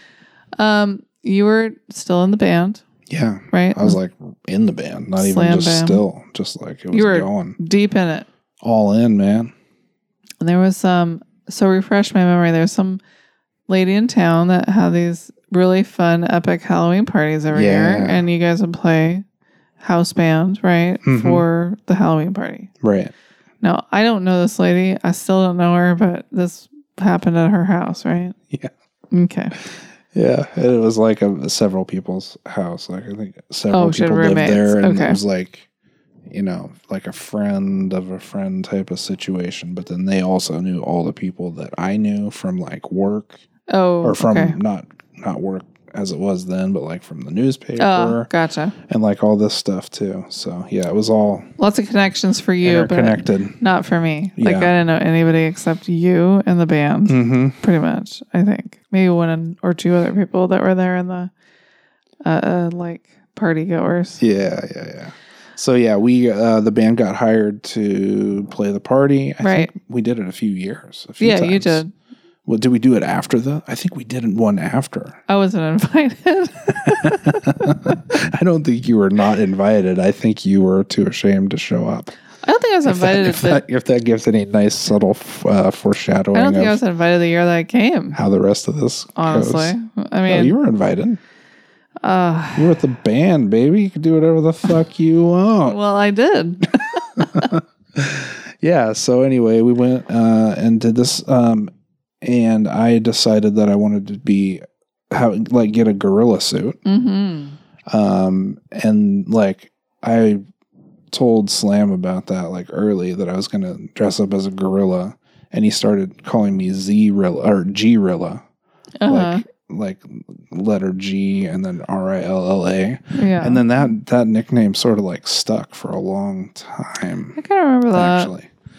Um, you were still in the band, Yeah, right? I was like in the band, not even Slam just bam. still, just like it was You were- going deep in it. all in, man. um, And there was some. So refresh my memory. There was some lady in town that had these really fun, epic Halloween parties every Yeah. year, and you guys would play house band, right, Mhm. for the Halloween party. Right. Now, I don't know this lady. I still don't know her, but this happened at her house, right? Yeah. Okay. Yeah. And it was like a, several people's house. Like I think several Oh, she had people lived roommates. there, and Okay. it was like, you know, like a friend of a friend type of situation. But then they also knew all the people that I knew from like work Oh, or from okay. not not work as it was then, but like from the newspaper Oh, gotcha. and like all this stuff too. So yeah, it was all Lots of connections for you, but interconnected. not for me. Like Yeah. I didn't know anybody except you and the band, Mm-hmm. pretty much. I think maybe one or two other people that were there in the uh, uh like party goers. Yeah, yeah, yeah. So yeah, we uh, the band got hired to play the party. I Right. think we did it a few years. A few Yeah, you times. did. Well, did we do it after the? I think we did it one after. I wasn't invited. I don't think you were not invited. I think you were too ashamed to show up. I don't think I was If that, invited. if the, that, if that gives any nice subtle f- uh, foreshadowing I don't of think I was invited the year that I came. how the rest of this Honestly, goes. I No, mean, you were invited. uh, You were with the band, baby. You could do whatever the fuck you want. well, I did. yeah so anyway we went uh and did this um and i decided that i wanted to be how like get a gorilla suit hmm um and like i told slam about that like early that i was gonna dress up as a gorilla and he started calling me z-rilla or g-rilla Uh-huh. like like letter g and then r-i-l-l-a yeah, and then that that nickname sort of like stuck for a long time I kind of remember that. actually